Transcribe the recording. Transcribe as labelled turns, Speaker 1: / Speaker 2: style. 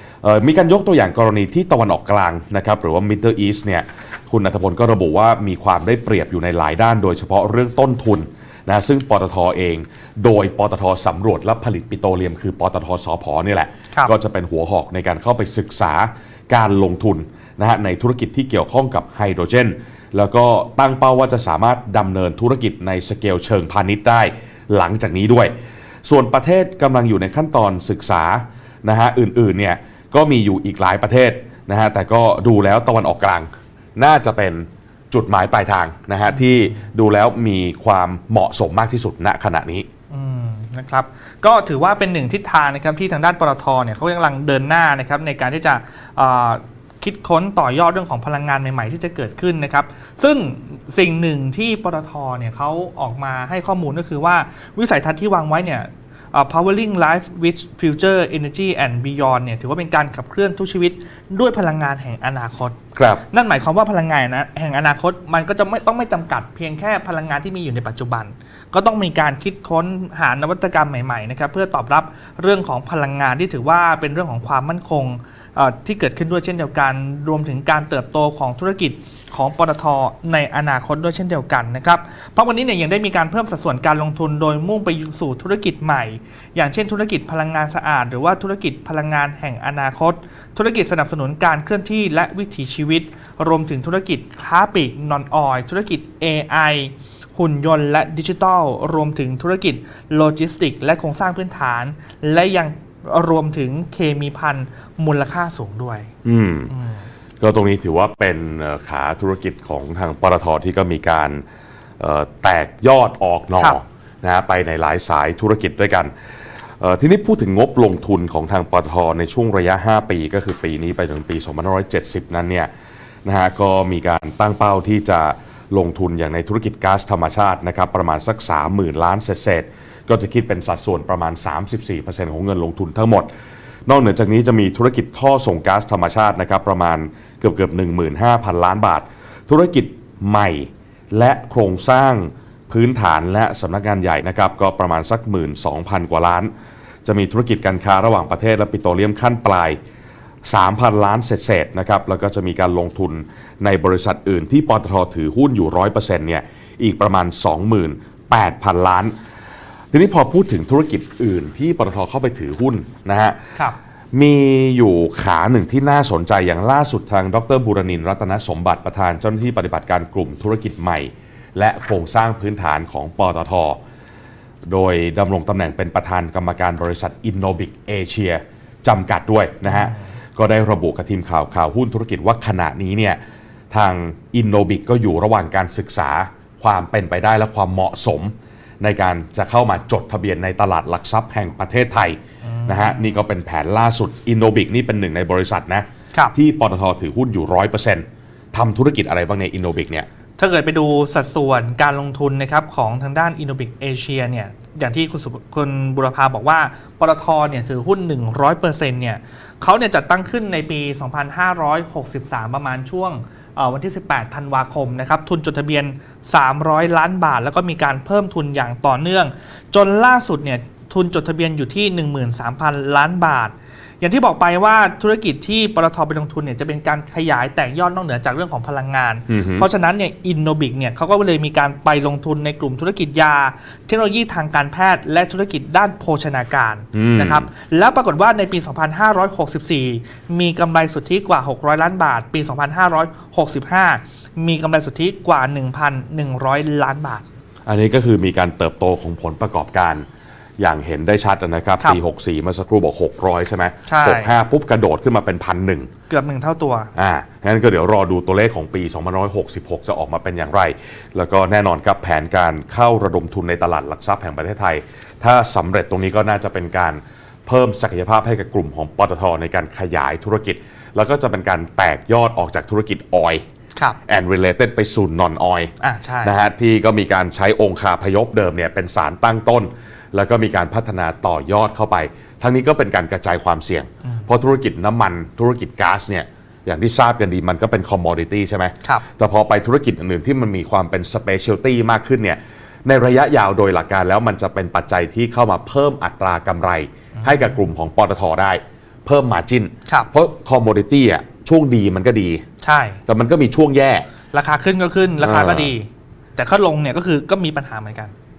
Speaker 1: มีการยกตัวอย่างกรณีที่ตะวันออกกลางนะครับหรือว่า Middle East เนี่ยคุณอัธพลก็ระบุว่ามีความได้เปรียบอยู่ในหลายด้าน โดยเฉพาะเรื่องต้นทุนนะซึ่งปตทเอง โดยปตทสำรวจและผลิตปิโตรเลียม คือปตทสพนี่แหละ
Speaker 2: ครับ
Speaker 1: ก็จะเป็นหัวหอกในการเข้าไปศึกษาการลงทุนนะฮะในธุรกิจที่เกี่ยวข้องกับไฮโดรเจน แล้วก็ตั้งเป้าว่าจะสามารถดำเนินธุรกิจในสเกลเชิงพาณิชย์ได้หลังจากนี้ด้วย ส่วนประเทศกำลังอยู่ในขั้นตอนศึกษานะฮะอื่นๆเนี่ย ก็มีอยู่อีกหลายประเทศนะฮะแต่ก็ดูแล้วตะวันออกกลาง น่าจะเป็นจุดหมายปลายทางนะฮะที่ดูแล้วมีความเหมาะสมมากที่สุดณขณะนี้
Speaker 2: อืมนะครับก็ถือว่าเป็นหนึ่งทิศทางนะครับที่ทางด้านปตทเนี่ยเขากำลังเดินหน้านะครับในการที่จะเอ่อคิดค้นต่อยอดเรื่องของพลังงานใหม่ ๆ ที่จะเกิดขึ้นนะครับ ซึ่งสิ่งหนึ่งที่ปตทเนี่ยเขาออกมาให้ข้อมูลก็คือว่าวิสัยทัศน์ที่วางไว้เนี่ยเอ่อ powering life with future energy and beyond เนี่ยถือว่าเป็นการขับเคลื่อนทุกชีวิตด้วยพลังงานแห่งอนาคต
Speaker 1: ครับ
Speaker 2: นั่นหมายความว่าพลังงานนะแห่งอนาคตมันก็จะไม่ต้องไม่จำกัดเพียงแค่พลังงานที่มีอยู่ในปัจจุบัน ก็ต้องมีการคิดค้นหานวัตกรรมใหม่ๆนะครับเพื่อตอบรับเรื่องของพลังงานที่ถือว่าเป็นเรื่องของความมั่นคงเอ่อที่เกิดขึ้นด้วยเช่นเดียวกัน รวมถึงการเติบโตของธุรกิจของปตทในอนาคตด้วยเช่นเดียวกันนะครับเพราะวันนี้เนี่ยยังได้มีการเพิ่มสัดส่วนการลงทุนโดยมุ่งไปสู่ธุรกิจใหม่ อย่างเช่นธุรกิจพลังงานสะอาด หรือว่าธุรกิจพลังงานแห่งอนาคต ธุรกิจสนับสนุนการเคลื่อนที่และวิถีชีวิตรวมถึงธุรกิจค้าปลีกนอนออยธุรกิจ AI หุ่นยนต์และดิจิทัล รวมถึงธุรกิจโลจิสติก และโครงสร้างพื้นฐาน และยังรวมถึงเคมีพันธุ์มูลค่าสูงด้วย
Speaker 1: อืม
Speaker 2: อืม
Speaker 1: ก็ตรงนี้ถือว่าเป็นเอ่อขาธุรกิจของทางปตทที่ก็มีการเอ่อแตกยอดออกหนอ
Speaker 2: ครับ
Speaker 1: นะฮะไปในหลายสายธุรกิจด้วยกันเอ่อ ทีนี้พูดถึงงบลงทุนของทางปตทในช่วงระยะ 5 ปี ก็คือปีนี้ไปถึงปี 2570 นั้นเนี่ยนะฮะก็มีการตั้งเป้าที่จะลงทุนอย่างในธุรกิจก๊าซธรรมชาตินะครับประมาณสัก 30,000 ล้านเศษก็จะคิดเป็นสัดส่วนประมาณ 34%ของเงินลงทุนทั้งหมด นอกเหนือจากนี้จะมีธุรกิจท่อส่งก๊าซธรรมชาตินะครับประมาณเกือบเกือบ15,000 ล้านบาท ธุรกิจใหม่และโครงสร้าง พื้นฐานและสำนักงานใหญ่นะครับก็ประมาณสัก 12,000 กว่าล้าน จะมีธุรกิจการค้าระหว่างประเทศและปิโตรเลียมขั้นปลาย 3,000 ล้านเศษๆนะครับแล้วก็จะมีการลงทุนในบริษัทอื่นที่ปตทถือหุ้นอยู่ 100%เนี่ยอีกประมาณ 28,000 ล้าน ทีนี้พอพูดถึงธุรกิจอื่นที่ปตทเข้าไปถือหุ้นนะฮะ
Speaker 2: ครับ
Speaker 1: มีอยู่ขาหนึ่งที่น่าสนใจอย่างล่าสุดทางดรบุรณินทร์รัตนสมบัติประธานเจ้าหน้าที่ปฏิบัติการกลุ่มธุรกิจใหม่ และโครงสร้างพื้นฐานของปตท โดยดำรงตำแหน่งเป็นประธานกรรมการบริษัท Innobic Asia จำกัดด้วยนะฮะ ก็ได้ระบุกับทีมข่าวข่าวหุ้นธุรกิจว่าขณะนี้เนี่ยทาง Innobic ก็อยู่ระหว่างการศึกษาความเป็นไปได้และความเหมาะสม ในการจะเข้ามาจดทะเบียนในตลาดหลักทรัพย์แห่งประเทศไทยนะฮะนี่ก็เป็นแผนล่าสุด Innobic นี่เป็นหนึ่งในบริษัทนะครับที่ปตทถือหุ้นอยู่100%ทำธุรกิจอะไรบ้างใน Innobic เนี่ย
Speaker 2: ถ้าเกิดไปดูสัดส่วนการลงทุนนะครับของทางด้าน Innobic Asia เนี่ยอย่างที่คุณสุคุณบุรพาบอกว่าปตทเนี่ยถือหุ้น 100%เนี่ยเขาเนี่ยจัดตั้งขึ้นในปี 2563 ประมาณช่วงวันที่ 18 ธันวาคมนะครับทุนจดทะเบียน 300 ล้านบาท แล้วก็มีการเพิ่มทุนอย่างต่อเนื่อง จนล่าสุดเนี่ยทุนจดทะเบียนอยู่ที่ 13,000 ล้านบาท อย่างที่บอกไปว่าธุรกิจที่ปตทไปลงทุนเนี่ยจะเป็นการขยายแตกยอดนอกเหนือจากเรื่องของพลังงาน
Speaker 1: อือฮึ
Speaker 2: เพราะฉะนั้นเนี่ยอินโนบิกเนี่ยเขาก็เลยมีการไปลงทุนในกลุ่มธุรกิจยา เทคโนโลยีทางการแพทย์ และธุรกิจด้านโภชนาการ
Speaker 1: อืม
Speaker 2: นะครับแล้วปรากฏว่าในปี 2564 มีกำไรสุทธิกว่า 600 ล้านบาท ปี 2565 มีกำไรสุทธิกว่า 1,100 ล้านบาท
Speaker 1: อันนี้ก็คือมีการเติบโตของผลประกอบการ อย่างเห็นได้ชัดนะครับ
Speaker 2: ครับ
Speaker 1: ปี 64 เมื่อสักครู่บอก 600 ใช่ไหม
Speaker 2: ใช่
Speaker 1: 65 ปุ๊บกระโดดขึ้นมาเป็นพันหนึ่ง
Speaker 2: เกือบหนึ่งเท่าตัว
Speaker 1: อ่า งั้นก็เดี๋ยวรอดูตัวเลขของปี2566 จะออกมาเป็นอย่างไร แล้วก็แน่นอนครับแผนการเข้าระดมทุนในตลาดหลักทรัพย์แห่งประเทศไทย ถ้าสำเร็จตรงนี้ก็น่าจะเป็นการเพิ่มศักยภาพให้กับกลุ่มของปตทในการขยายธุรกิจ แล้วก็จะเป็นการแตกยอดออกจากธุรกิจออยล์
Speaker 2: ครับ
Speaker 1: and related ไปสู่ non oil
Speaker 2: อ่าใช่
Speaker 1: นะฮะที่ก็มีการใช้องคาพยพเดิมเนี่ยเป็นสารตั้งต้น แล้วก็มีการพัฒนาต่อยอดเข้าไป ทั้งนี้ก็เป็นการกระจายความเสี่ยง เพราะธุรกิจน้ำมันธุรกิจก๊าซเนี่ยอย่างที่ทราบกันดีมันก็เป็น commodity ใช่ไหม
Speaker 2: ครับ
Speaker 1: แต่พอไปธุรกิจอื่นๆที่มันมีความเป็น specialty มากขึ้นเนี่ยในระยะยาวโดยหลักการแล้วมันจะเป็นปัจจัยที่เข้ามาเพิ่มอัตรากำไร ให้กับกลุ่มของปตทได้ เพิ่มมาจิน
Speaker 2: ครับ
Speaker 1: เพราะ commodity อะช่วงดีมันก็ดี
Speaker 2: ใช่
Speaker 1: แต่มันก็มีช่วงแย่
Speaker 2: ราคาขึ้นก็ขึ้นราคาก็
Speaker 1: เออ
Speaker 2: ดี แต่ถ้าลงเนี่ยก็คือก็มีปัญหาเหมือนกัน